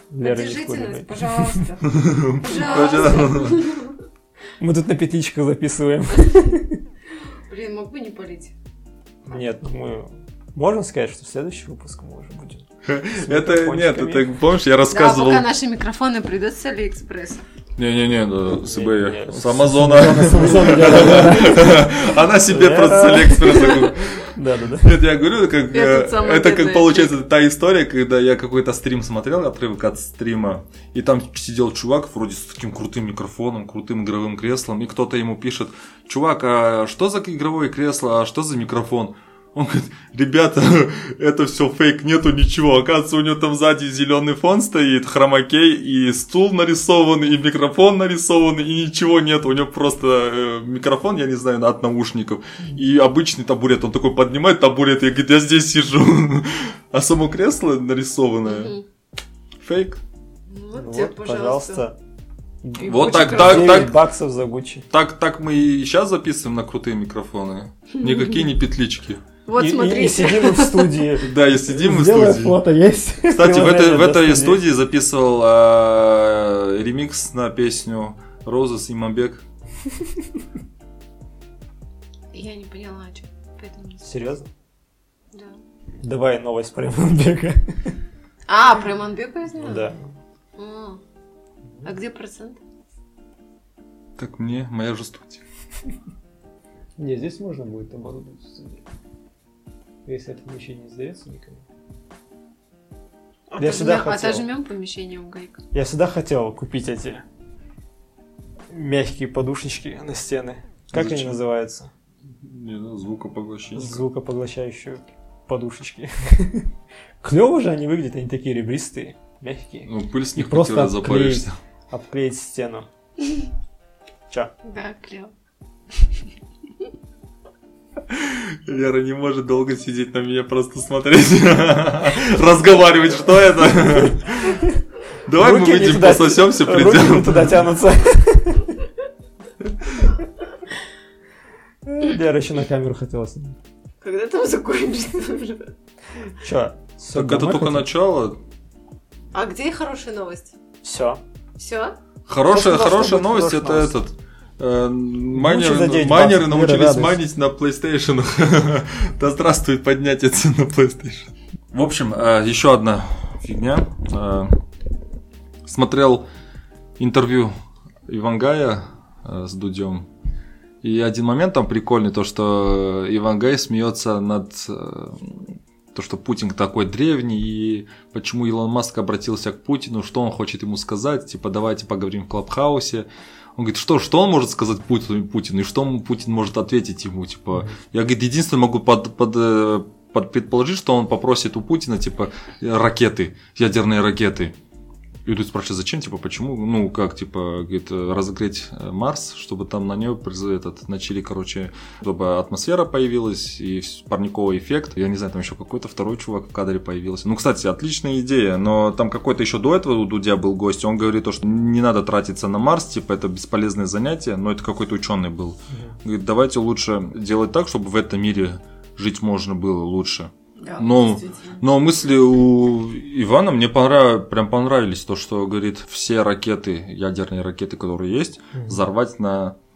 Лера не Поддержите нас, вкуривает. пожалуйста. Пожалуйста. Мы тут на петличках записываем. Блин, мог бы не палить. Нет, ну мы Можно сказать, что в следующий выпуск мы уже будем. с Это нет, микрофончиками? это помнишь, я Да, а рассказывал. пока наши микрофоны придут с Алиэкспресса. Не-не-не, да, с Не-не-не, eBay, с Амазона. С Амазона, да-да-да. Она себе Да. просто с Алиэкспресса купила. Да-да-да. Нет, я говорю, как, Я э, тут самая это как бедная. получается та история, когда я какой-то стрим смотрел, отрывок от стрима, и там сидел чувак вроде с таким крутым микрофоном, крутым игровым креслом, и кто-то ему пишет, чувак, а что за игровое кресло, а что за микрофон? Он говорит, ребята, это все фейк, нету ничего. Оказывается, у него там сзади зеленый фон стоит, хромакей, и стул нарисован, и микрофон нарисован, и ничего нет. У него просто э, микрофон, я не знаю, от наушников. И обычный табурет, он такой поднимает табурет и говорит, я здесь сижу. А само кресло нарисованное, Мгм. фейк. Ну, Вот тебе, Вот, пожалуйста. И Вот очень так, красиво. так. 9 баксов за Гуччи. Так, так мы и сейчас записываем на крутые микрофоны. Никакие не петлички. Вот И- и- И смотрите. сидим в студии. Да, и сидим мы в Сделай студии. фото, есть. Кстати, в этой, в приложение для этой студии. студии записывал э, ремикс на песню Розес и Мамбек. Я не поняла, что. Поэтому... Серьезно? Да. Давай новость про Бега. А, про Манбеку я знаю? Да. А, А где процент? Так мне, моя же студия. Не, здесь можно будет оборудовать в студии. Если это помещение не сдается никому. А Я всегда Отожмём- хотел. Отожмем помещение у Гайка. Я всегда хотел купить эти мягкие подушечки на стены. Как они Зачем? называются? Не знаю, звукопоглощение. Звукопоглощающие подушечки. Клево же они выглядят, они такие ребристые, мягкие. Ну, пыль с И них просто потирает, обклеить. запаришься. Обклеить стену. Ча. Да, клево. Лера не может долго сидеть на меня, просто смотреть. Разговаривать, что это? Давай мы Руки не выйдем, туда- пососемся, Руки не придем. туда тянутся. Лера еще на камеру хотела снять. Когда там закончится уже? Чё? Так это только начало. А где хорошая новость? Все. Все? Хорошая, Просто хорошая должна быть новость это хорошая этот. э, Майнеры, за 9 майнеры баксов, Лера, научились радость. майнить на PlayStation. да здравствует поднятие цен на PlayStation. В общем, э, еще одна фигня. Э, Смотрел интервью Ивангая э, с Дудем. И один момент там прикольный, то что Ивангай смеется над э, то, что Путин такой древний, и почему Илон Маск обратился к Путину, что он хочет ему сказать, типа давайте поговорим в Клабхаусе. Он говорит, что, что он может сказать Путину, Путину, и что ему Путин может ответить ему, типа. Я, говорит, единственное могу под, под, э, под- предположить, что он попросит у Путина, типа, э, ракеты, ядерные ракеты. И тут спрашивают, зачем, типа, почему, ну, как, типа, говорит, э, разогреть э, Марс, чтобы там на нее этот, начали, короче, чтобы атмосфера появилась и вс- парниковый эффект. Я не знаю, там еще какой-то второй чувак в кадре появился. Ну, кстати, отличная идея, но там какой-то еще до этого у Дудя был гость, он говорит то, что не надо тратиться на Марс, типа, это бесполезное занятие, но это какой-то ученый был. Говорит, давайте лучше делать так, чтобы в этом мире жить можно было лучше. Да, Ну, Но мысли у Ивана мне понра- прям понравились. То, что говорит, все ракеты, ядерные ракеты, которые есть, взорвать на...